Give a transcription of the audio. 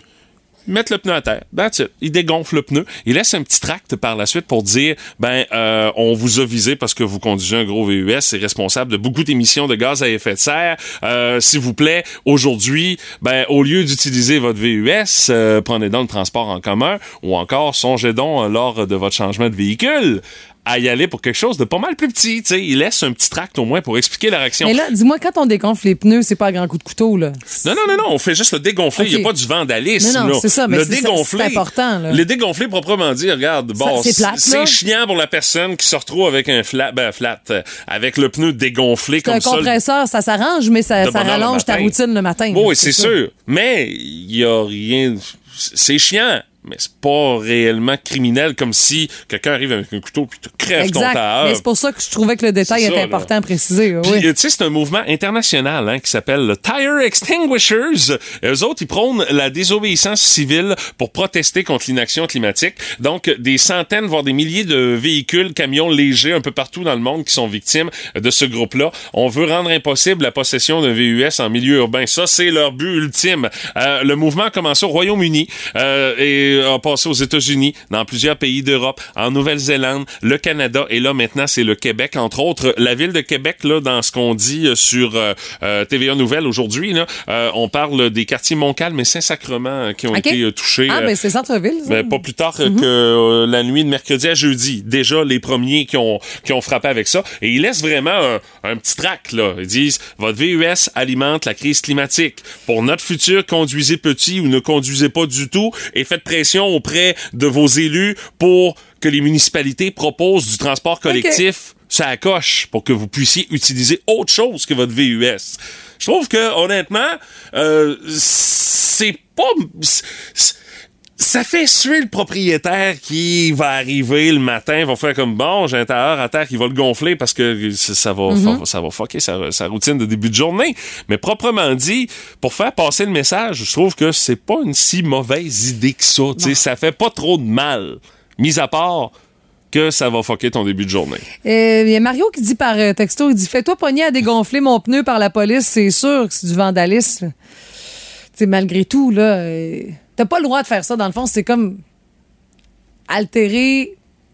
mettre le pneu à terre. That's it. Il dégonfle le pneu. Il laisse un petit tract par la suite pour dire, ben, euh, on vous a visé parce que vous conduisez un gros VUS, c'est responsable de beaucoup d'émissions de gaz à effet de serre. Euh, S'il vous plaît, aujourd'hui, ben, au lieu d'utiliser votre VUS, euh, prenez donc le transport en commun ou encore songez donc euh, lors de votre changement de véhicule à y aller pour quelque chose de pas mal plus petit. Tu sais, il laisse un petit tract au moins pour expliquer leur action. Mais là, dis-moi, quand on dégonfle les pneus, c'est pas à grand coup de couteau, là. Non, non, non, non, on fait juste le dégonfler. Il Ok. n'y a pas du vandalisme. Non, non, là. c'est ça, mais le c'est- c'est- dégonfler, c'est important, là. Le dégonfler, proprement dit, regarde, bon, c'est c'est plate, là. c'est chiant pour la personne qui se retrouve avec un flat, ben, flat, euh, avec le pneu dégonflé Un comme ça. le- compresseur, ça s'arrange, mais ça, de ça bonne heure le rallonge ta matin. routine le matin. Oui, là, c'est ça. sûr. Mais il y a rien. C'est chiant. Mais c'est pas réellement criminel comme si quelqu'un arrive avec un couteau puis tu crèves ton Exact. tailleur. Mais c'est pour ça que je trouvais que le détail C'est était ça, important à préciser. Puis, oui. euh, tu sais, c'est un mouvement international hein, qui s'appelle le Tire Extinguishers. Eux autres, ils prônent la désobéissance civile pour protester contre l'inaction climatique. Donc, euh, des centaines, voire des milliers de véhicules, camions légers un peu partout dans le monde qui sont victimes euh, de ce groupe-là. On veut rendre impossible la possession d'un VUS en milieu urbain. Ça, c'est leur but ultime. Euh, le mouvement a commencé au Royaume-Uni euh, et a passé aux États-Unis, dans plusieurs pays d'Europe, en Nouvelle-Zélande, le Canada et là maintenant c'est le Québec. Entre autres, la ville de Québec là dans ce qu'on dit euh, sur euh, euh, TVA Nouvelle aujourd'hui là, euh, on parle des quartiers Montcalm et Saint-Sacrement euh, qui ont OK. été euh, touchés. Ah, euh, ben c'est centre-ville. ça. ben, pas plus tard euh, que euh, la nuit de mercredi à jeudi. Déjà, les premiers qui ont, qui ont frappé avec ça. Et ils laissent vraiment un, un petit trac, là. Ils disent, votre VUS alimente la crise climatique. Pour notre futur, conduisez petit ou ne conduisez pas du tout et faites pression auprès de vos élus pour que les municipalités proposent du transport collectif. Ça coche pour que vous puissiez utiliser autre chose que votre VUS. Je trouve que, honnêtement, euh, c'est pas... c'est- c'est- ça fait suer le propriétaire qui va arriver le matin, va faire comme bon, j'ai un tailleur à terre qui va le gonfler parce que ça ça va, fa- ça va fucker sa, sa routine de début de journée. Mais proprement dit, pour faire passer le message, je trouve que c'est pas une si mauvaise idée que ça. tu sais, Ça fait pas trop de mal, mis à part que ça va fucker ton début de journée. Euh, Il y a Mario qui dit par euh, texto, il dit Fais-toi pogner à dégonfler mon pneu par la police, c'est sûr que c'est du vandalisme. Tu sais, malgré tout, là, euh, t'as pas le droit de faire ça. Dans le fond, c'est comme altérer